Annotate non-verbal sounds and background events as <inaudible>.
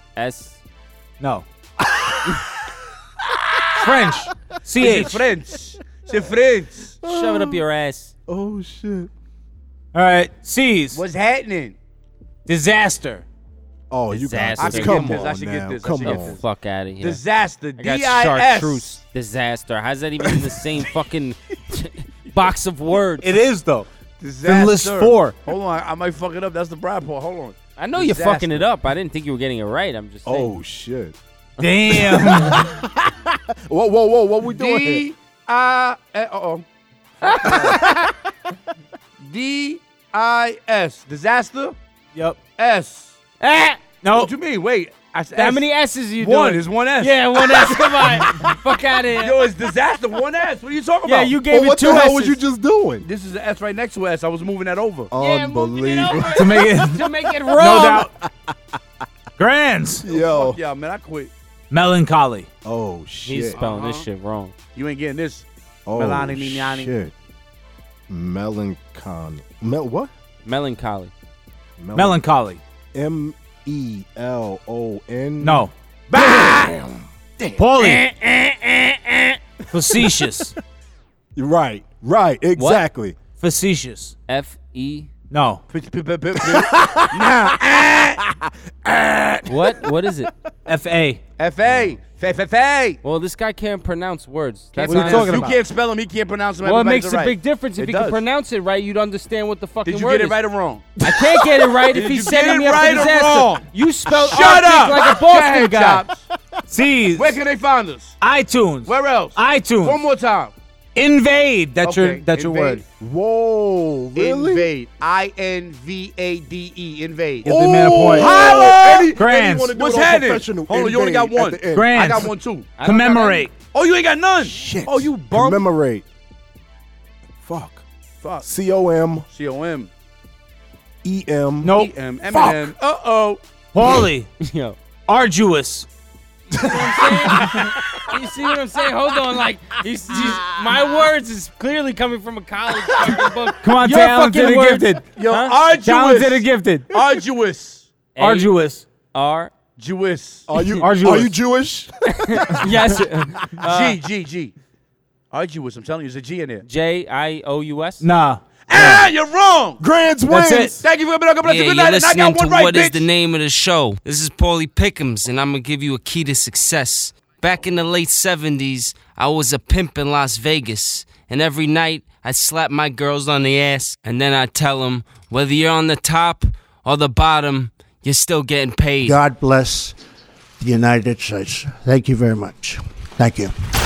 S. No. <laughs> French. It's CH. French. It's French. Shove it up your ass. Oh shit. All right, C's. What's happening? Disaster. Oh, you got Disaster. I should Come get this, I on should get now. this, I Come should get on. this. Fuck out of here. Disaster. I got D-I-S. chartreuse disaster. How's that even in <laughs> the same fucking box of words? It is though. Disaster. list four. Hold on, I might fuck it up. That's the bride part. Hold on. I know you're fucking disaster. it up. I didn't think you were getting it right. I'm just saying. Oh shit! <laughs> Damn. Whoa, whow, whoa! What we doing here? D I uh <laughs> oh. D I S. Disaster. yep. S. Ah! No. What you mean? Wait. I said How S. many S's you doing? One is one S. Yeah, one S. Come on. <laughs> Fuck out of here. Yo, it's disaster. One S. What are you talking yeah, about? you Well, gave it what two the hell S's. was you just doing? This is an S right next to S. I was moving that over. yeah, moving it Unbelievable! over to make it <laughs> to make it wrong. no doubt. Grands. Yo. Yeah, man, I quit. Melancholy. Oh He's shit! spelling Uh-huh. this shit wrong. You ain't getting this. <laughs> Oh Melani Niani. shit! Melancon. Mel what? Melancholy. Mel- Melancholy. M E L O N. No. Bam. Eh. Paulie. Facetious. Right. Right. Exactly. Facetious. <laughs> F E. No. What? What is it? F A. F A. F F A. Well, this guy can't pronounce words. That's What are you not- talking You about? can't spell him. He can't pronounce him. Well, it everybody's makes a right. big difference. If It you does. can pronounce it right, you'd understand what the fucking Did you word get is. it right or wrong? <laughs> I can't get it right if Did he you said get it it me after right or disaster. Oh, wrong? You spelled Shut Arctic up! like Go a Boston ahead, guy. Chops. C's. Where can they find us? iTunes. Where else? iTunes. One more time. Invade. That's your Okay, that's your invade. word. Whoa! Really? Invade. I N V A D E. Invade. Give the man a point. Holla! Any- Grands. anyone to do What's it on happening? professional Hold on, you only invade got one. at the end. Grant. I got one too. I don't got Commemorate. Oh, you ain't got none. Shit. Oh, you bum. Commemorate. Fuck. Fuck. C O M C O M. E M. Nope. E M. M M. Uh oh. Paulie. that. Yo. Arduous. you see what I'm saying? Hold on, like he's, he's, my words is clearly coming from a college fucking book. Come on, Your talented fucking and words. gifted. Yo, uh, Talented and arduous. gifted. Arduous. Arduous. R. Jewess. Are you Are are you- you, Jewish? Yes. Uh, G G G. Arduous. I'm telling you, there's a G in there. J I O U S. Nah. Ah, you're wrong. Grands That's wins. it. Thank you for coming up. Bless you. Good night. And I got one right, What is bitch. the name of the show. This is Paulie Pickums, and I'm gonna give you a key to success. Back in the late 70s, I was a pimp in Las Vegas, and every night I'd slap my girls on the ass, and then I'd tell them whether you're on the top or the bottom, you're still getting paid. God bless the United States. Thank you very much. Thank you.